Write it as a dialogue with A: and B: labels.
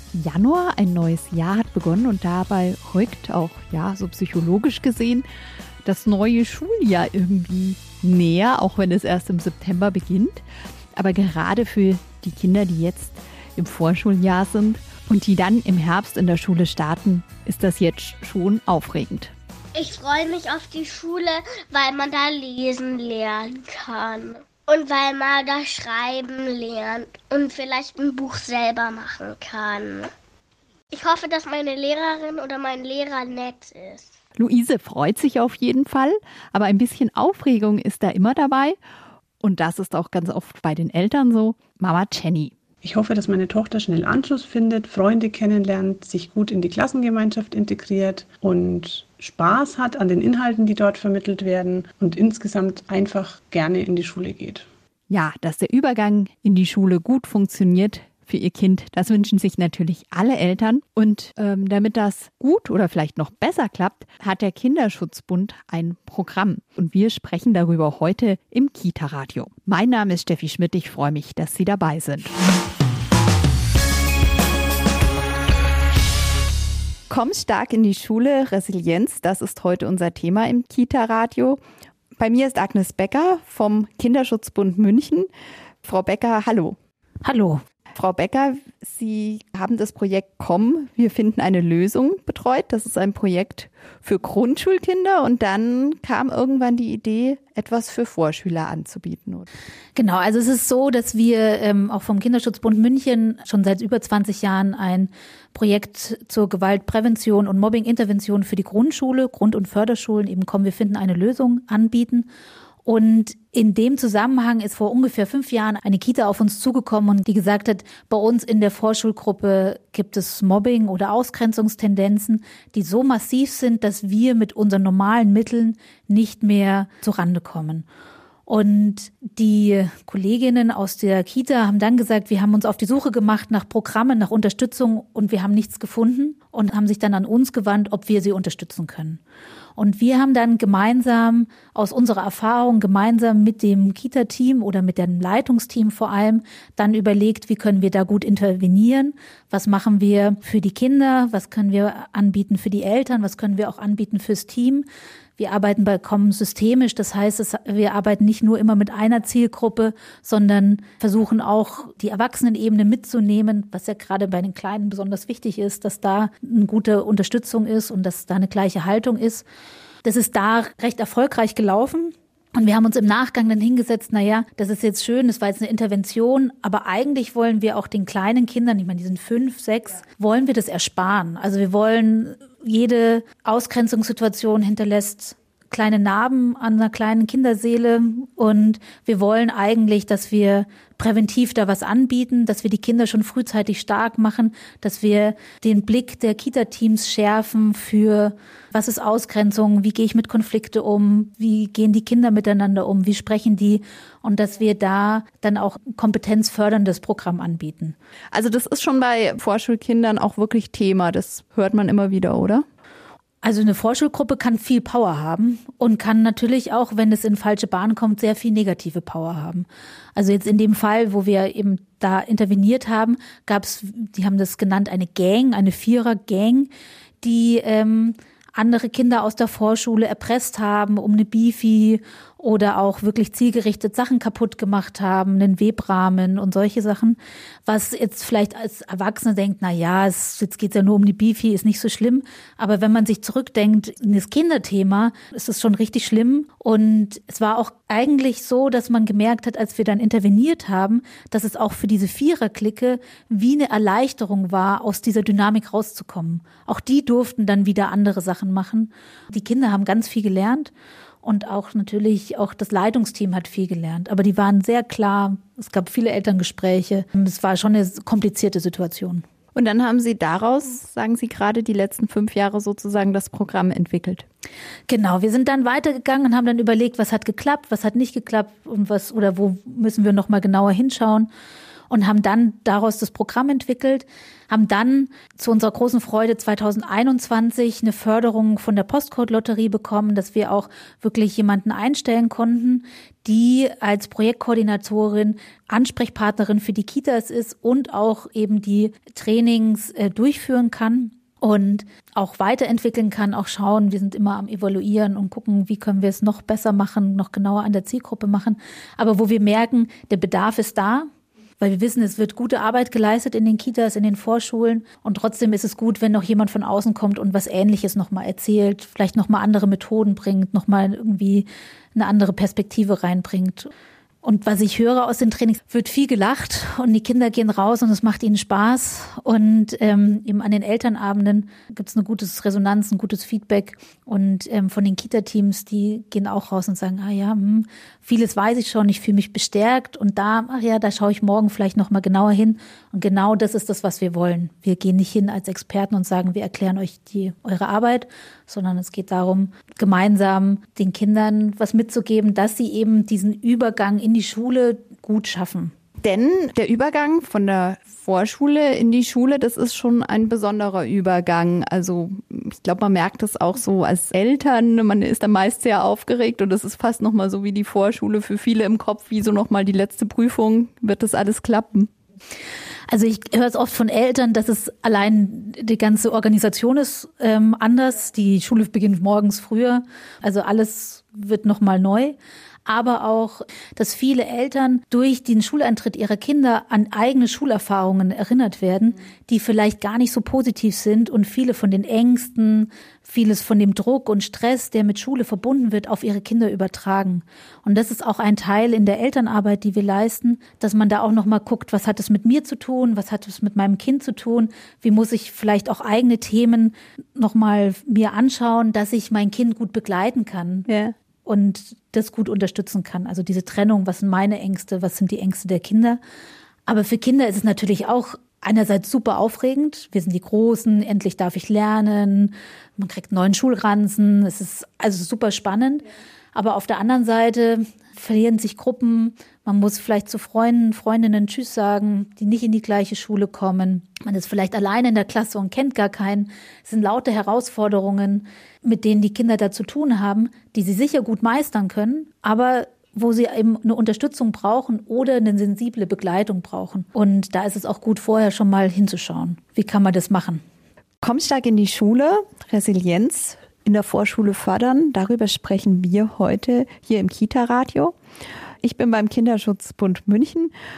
A: Januar, ein neues Jahr hat begonnen und dabei rückt auch, ja, so psychologisch gesehen, das neue Schuljahr irgendwie näher, auch wenn es erst im September beginnt. Aber gerade für die Kinder, die jetzt im Vorschuljahr sind und die dann im Herbst in der Schule starten, ist das jetzt schon aufregend.
B: Ich freue mich auf die Schule, weil man da lesen lernen kann. Und weil man da schreiben lernt und vielleicht ein Buch selber machen kann. Ich hoffe, dass meine Lehrerin oder mein Lehrer nett ist.
A: Luise freut sich auf jeden Fall, aber ein bisschen Aufregung ist da immer dabei. Und das ist auch ganz oft bei den Eltern so. Mama Jenny.
C: Ich hoffe, dass meine Tochter schnell Anschluss findet, Freunde kennenlernt, sich gut in die Klassengemeinschaft integriert und Spaß hat an den Inhalten, die dort vermittelt werden und insgesamt einfach gerne in die Schule geht.
A: Ja, dass der Übergang in die Schule gut funktioniert, für ihr Kind. Das wünschen sich natürlich alle Eltern. Und ähm, damit das gut oder vielleicht noch besser klappt, hat der Kinderschutzbund ein Programm. Und wir sprechen darüber heute im Kita-Radio. Mein Name ist Steffi Schmidt. Ich freue mich, dass Sie dabei sind. Komm stark in die Schule, Resilienz, das ist heute unser Thema im Kita-Radio. Bei mir ist Agnes Becker vom Kinderschutzbund München. Frau Becker, hallo.
D: Hallo.
A: Frau Becker, Sie haben das Projekt Komm, wir finden eine Lösung betreut. Das ist ein Projekt für Grundschulkinder und dann kam irgendwann die Idee, etwas für Vorschüler anzubieten.
D: Genau, also es ist so, dass wir ähm, auch vom Kinderschutzbund München schon seit über 20 Jahren ein Projekt zur Gewaltprävention und Mobbingintervention für die Grundschule, Grund- und Förderschulen eben Komm, wir finden eine Lösung anbieten. Und in dem Zusammenhang ist vor ungefähr fünf Jahren eine Kita auf uns zugekommen und die gesagt hat, bei uns in der Vorschulgruppe gibt es Mobbing oder Ausgrenzungstendenzen, die so massiv sind, dass wir mit unseren normalen Mitteln nicht mehr zurande kommen. Und die Kolleginnen aus der Kita haben dann gesagt, wir haben uns auf die Suche gemacht nach Programmen, nach Unterstützung und wir haben nichts gefunden und haben sich dann an uns gewandt, ob wir sie unterstützen können. Und wir haben dann gemeinsam aus unserer Erfahrung, gemeinsam mit dem Kita-Team oder mit dem Leitungsteam vor allem, dann überlegt, wie können wir da gut intervenieren? Was machen wir für die Kinder? Was können wir anbieten für die Eltern? Was können wir auch anbieten fürs Team? Wir arbeiten bei Kommen systemisch. Das heißt, wir arbeiten nicht nur immer mit einer Zielgruppe, sondern versuchen auch die Erwachsenenebene mitzunehmen, was ja gerade bei den Kleinen besonders wichtig ist, dass da eine gute Unterstützung ist und dass da eine gleiche Haltung ist. Das ist da recht erfolgreich gelaufen. Und wir haben uns im Nachgang dann hingesetzt, na ja, das ist jetzt schön, das war jetzt eine Intervention, aber eigentlich wollen wir auch den kleinen Kindern, ich meine, die sind fünf, sechs, wollen wir das ersparen. Also wir wollen jede Ausgrenzungssituation hinterlässt kleine Narben an einer kleinen Kinderseele und wir wollen eigentlich, dass wir präventiv da was anbieten, dass wir die Kinder schon frühzeitig stark machen, dass wir den Blick der Kita-Teams schärfen für was ist Ausgrenzung, wie gehe ich mit Konflikte um, wie gehen die Kinder miteinander um, wie sprechen die und dass wir da dann auch kompetenzförderndes Programm anbieten.
A: Also das ist schon bei Vorschulkindern auch wirklich Thema, das hört man immer wieder, oder?
D: Also eine Vorschulgruppe kann viel Power haben und kann natürlich auch, wenn es in falsche Bahn kommt, sehr viel negative Power haben. Also jetzt in dem Fall, wo wir eben da interveniert haben, gab es, die haben das genannt, eine Gang, eine Vierer-Gang, die ähm, andere Kinder aus der Vorschule erpresst haben um eine Bifi oder auch wirklich zielgerichtet Sachen kaputt gemacht haben, einen Webrahmen und solche Sachen, was jetzt vielleicht als Erwachsene denkt, na ja, es, jetzt geht's ja nur um die Bifi, ist nicht so schlimm. Aber wenn man sich zurückdenkt in das Kinderthema, ist es schon richtig schlimm. Und es war auch eigentlich so, dass man gemerkt hat, als wir dann interveniert haben, dass es auch für diese Viererklicke wie eine Erleichterung war, aus dieser Dynamik rauszukommen. Auch die durften dann wieder andere Sachen machen. Die Kinder haben ganz viel gelernt und auch natürlich auch das Leitungsteam hat viel gelernt. Aber die waren sehr klar. Es gab viele Elterngespräche. Es war schon eine komplizierte Situation.
A: Und dann haben Sie daraus, sagen Sie gerade, die letzten fünf Jahre sozusagen das Programm entwickelt.
D: Genau, wir sind dann weitergegangen und haben dann überlegt, was hat geklappt, was hat nicht geklappt und was oder wo müssen wir noch mal genauer hinschauen. Und haben dann daraus das Programm entwickelt, haben dann zu unserer großen Freude 2021 eine Förderung von der Postcode-Lotterie bekommen, dass wir auch wirklich jemanden einstellen konnten, die als Projektkoordinatorin Ansprechpartnerin für die Kitas ist und auch eben die Trainings äh, durchführen kann und auch weiterentwickeln kann, auch schauen, wir sind immer am Evaluieren und gucken, wie können wir es noch besser machen, noch genauer an der Zielgruppe machen. Aber wo wir merken, der Bedarf ist da, weil wir wissen, es wird gute Arbeit geleistet in den Kitas, in den Vorschulen und trotzdem ist es gut, wenn noch jemand von außen kommt und was Ähnliches nochmal erzählt, vielleicht nochmal andere Methoden bringt, nochmal irgendwie eine andere Perspektive reinbringt. Und was ich höre aus den Trainings, wird viel gelacht und die Kinder gehen raus und es macht ihnen Spaß. Und ähm, eben an den Elternabenden gibt es eine gutes Resonanz, ein gutes Feedback. Und ähm, von den Kita-Teams, die gehen auch raus und sagen, ah ja, hm, vieles weiß ich schon, ich fühle mich bestärkt. Und da, ach ja, da schaue ich morgen vielleicht nochmal genauer hin. Und genau das ist das, was wir wollen. Wir gehen nicht hin als Experten und sagen, wir erklären euch die, eure Arbeit, sondern es geht darum, gemeinsam den Kindern was mitzugeben, dass sie eben diesen Übergang in die Schule gut schaffen.
A: Denn der Übergang von der Vorschule in die Schule, das ist schon ein besonderer Übergang. Also ich glaube, man merkt das auch so als Eltern. Man ist da meist sehr aufgeregt und das ist fast nochmal so wie die Vorschule für viele im Kopf, wie so nochmal die letzte Prüfung. Wird das alles klappen?
D: Also ich höre es oft von Eltern, dass es allein die ganze Organisation ist ähm, anders. Die Schule beginnt morgens früher. Also alles wird nochmal neu aber auch, dass viele Eltern durch den Schuleintritt ihrer Kinder an eigene Schulerfahrungen erinnert werden, die vielleicht gar nicht so positiv sind und viele von den Ängsten, vieles von dem Druck und Stress, der mit Schule verbunden wird, auf ihre Kinder übertragen. Und das ist auch ein Teil in der Elternarbeit, die wir leisten, dass man da auch noch mal guckt, was hat es mit mir zu tun, was hat es mit meinem Kind zu tun, wie muss ich vielleicht auch eigene Themen noch mal mir anschauen, dass ich mein Kind gut begleiten kann. Ja und das gut unterstützen kann. Also diese Trennung, was sind meine Ängste, was sind die Ängste der Kinder. Aber für Kinder ist es natürlich auch einerseits super aufregend. Wir sind die Großen, endlich darf ich lernen. Man kriegt neuen Schulranzen. Es ist also super spannend. Aber auf der anderen Seite verlieren sich Gruppen. Man muss vielleicht zu Freunden, Freundinnen Tschüss sagen, die nicht in die gleiche Schule kommen. Man ist vielleicht alleine in der Klasse und kennt gar keinen. Es sind laute Herausforderungen, mit denen die Kinder da zu tun haben, die sie sicher gut meistern können, aber wo sie eben eine Unterstützung brauchen oder eine sensible Begleitung brauchen. Und da ist es auch gut, vorher schon mal hinzuschauen. Wie kann man das machen?
A: Komm stark in die Schule, Resilienz in der Vorschule fördern. Darüber sprechen wir heute hier im Kita-Radio. Ich bin beim Kinderschutzbund München